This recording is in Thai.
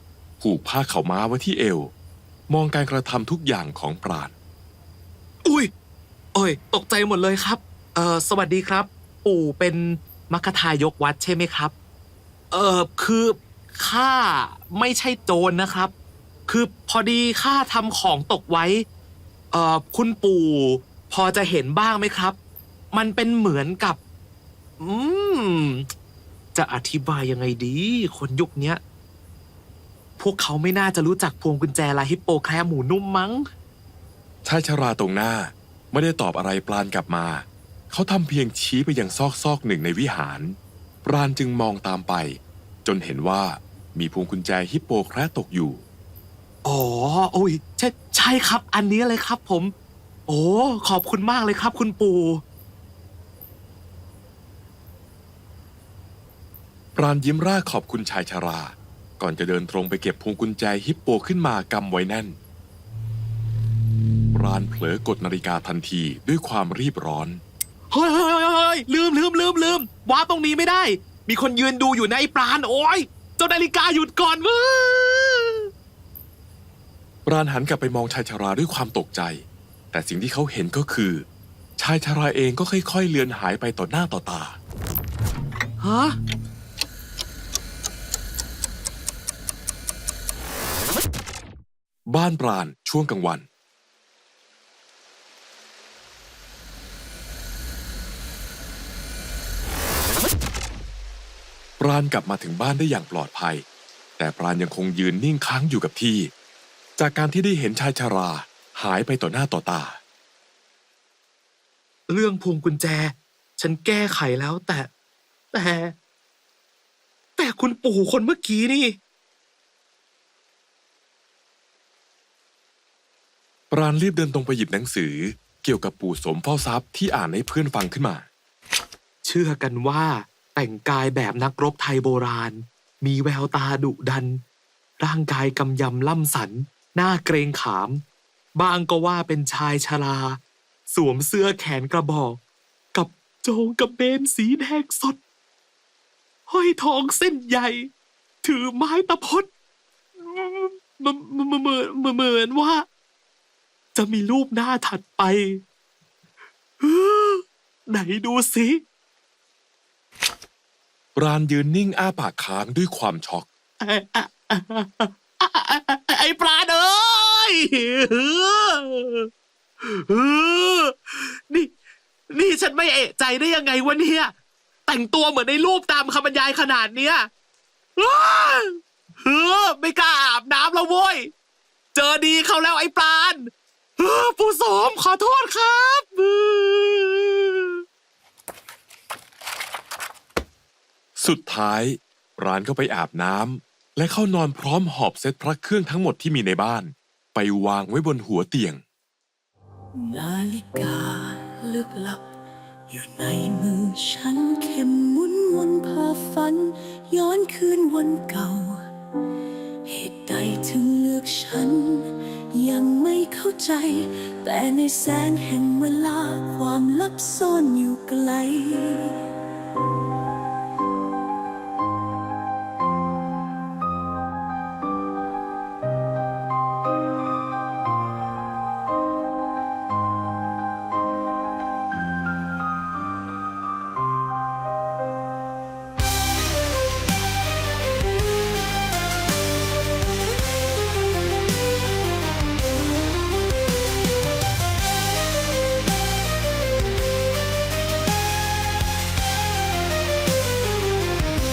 ผูกผ้าเข่าม้าไว้ที่เอว มองการกระทำทุกอย่างของปราณอุ้ยโอ้ย ตกใจหมดเลยครับ เออสวัสดีครับ ปู่เป็นมัคคทายกวัดใช่ไหมครับ เออคือข้าไม่ใช่โจรนะครับ คือพอดีข้าทำของตกไว้ เออคุณปู่ พอจะเห็นบ้างไหมครับ มันเป็นเหมือนกับ อืม จะอธิบายยังไงดี คนยุคเนี้ย พวกเขาไม่น่าจะรู้จักพวงกุญแจลายฮิปโปแคร์หมูนุ่มมั้ง ชายชราตรงหน้าไม่ได้ตอบอะไรปราณกลับมา เขาทำเพียงชี้ไปยังซอกซอกหนึ่งในวิหาร ปราณจึงมองตามไป จนเห็นว่ามีพวงกุญแจฮิปโปแคระตกอยู่ อ๋อโอ้ยใช่ใช่ครับ อันนี้เลยครับผม โอ้ขอบคุณมากเลยครับ คุณปู่ปราณยิ้มร่าขอบคุณชายชรา ก่อนจะเดินตรงไปเก็บพวงกุญแจฮิปโปขึ้นมากำไว้แน่นปราณเผลอกดนาฬิกาทันทีด้วยความรีบร้อน เฮ้ยเฮ้ยเฮ้ยเฮ้ยลืมลืมลืมลืมว้าตรงนี้ไม่ได้ มีคนยืนดูอยู่ในะไอ้ปราณโอ้ยเจ้านาฬิกาหยุดก่อนเว้ยปราณหันกลับไปมองชายชราด้วยความตกใจ แต่สิ่งที่เขาเห็นก็คือ ชายชราเองก็ค่อยๆเลือนหายไปต่อหน้าต่อตา ฮะบ้านปราณช่วงกลางวันาณกลับมาถึงบ้านได้อย่างปลอดภัย แต่ปราณยังคงยืนนิ่งค้างอยู่กับที่ จากการที่ได้เห็นชายชราหายไปต่อหน้าต่อตา เรื่องพวงกุญแจ ฉันแก้ไขแล้วแต่ แต่ แต่คุณปู่คนเมื่อกี้นี่ ปราณรีบเดินตรงไปหยิบหนังสือ เกี่ยวกับปู่สมเฝ้าทรัพย์ที่อ่านให้เพื่อนฟังขึ้นมา เชื่อกันว่า แต่งกายแบบนักรบไทยโบราณ มีแววตาดุดัน ร่างกายกำยำล่ำสัน หน้าเกรงขาม บางก็ว่าเป็นชายชรา สวมเสื้อแขนกระบอก กับโจงกระเบนสีแดงสด ห้อยทองเส้นใหญ่ ถือไม้ตะพดเหมือนเหมือนมือนเหมือนว่า จะมีรูปหน้าถัดไปเฮ้อไหนดูสิ ราณยืนนิ่งอ้าปากค้างด้วยความช็อกไอ้ไอ้ไอ้ปลาเอ้ยนี่ นี่ฉันไม่เอะใจได้ยังไงวะเนี่ย แต่งตัวเหมือนในรูปตามคำบรรยายขนาดเนี้ยเฮ้อไม่กล้าอาบน้ำแล้วโว้ย เจอดีเขาแล้วไอ้ปลานเฮ้อผู้สมขอโทษครับ สุดท้ายปราณก็ไปอาบน้ำและเข้านอนพร้อมหอบเซ็ตพระเครื่องทั้งหมดที่มีในบ้าน ไปวางไว้บนหัวเตียง นาฬิกาลึกลับ อยู่ในมือฉันเข็มหมุนวนพาฝัน ย้อนคืนวันเก่า เหตุใดถึงเลือกฉัน ยังไม่เข้าใจ แต่ในแสงแห่งเวลาความลับซ่อนอยู่ไกล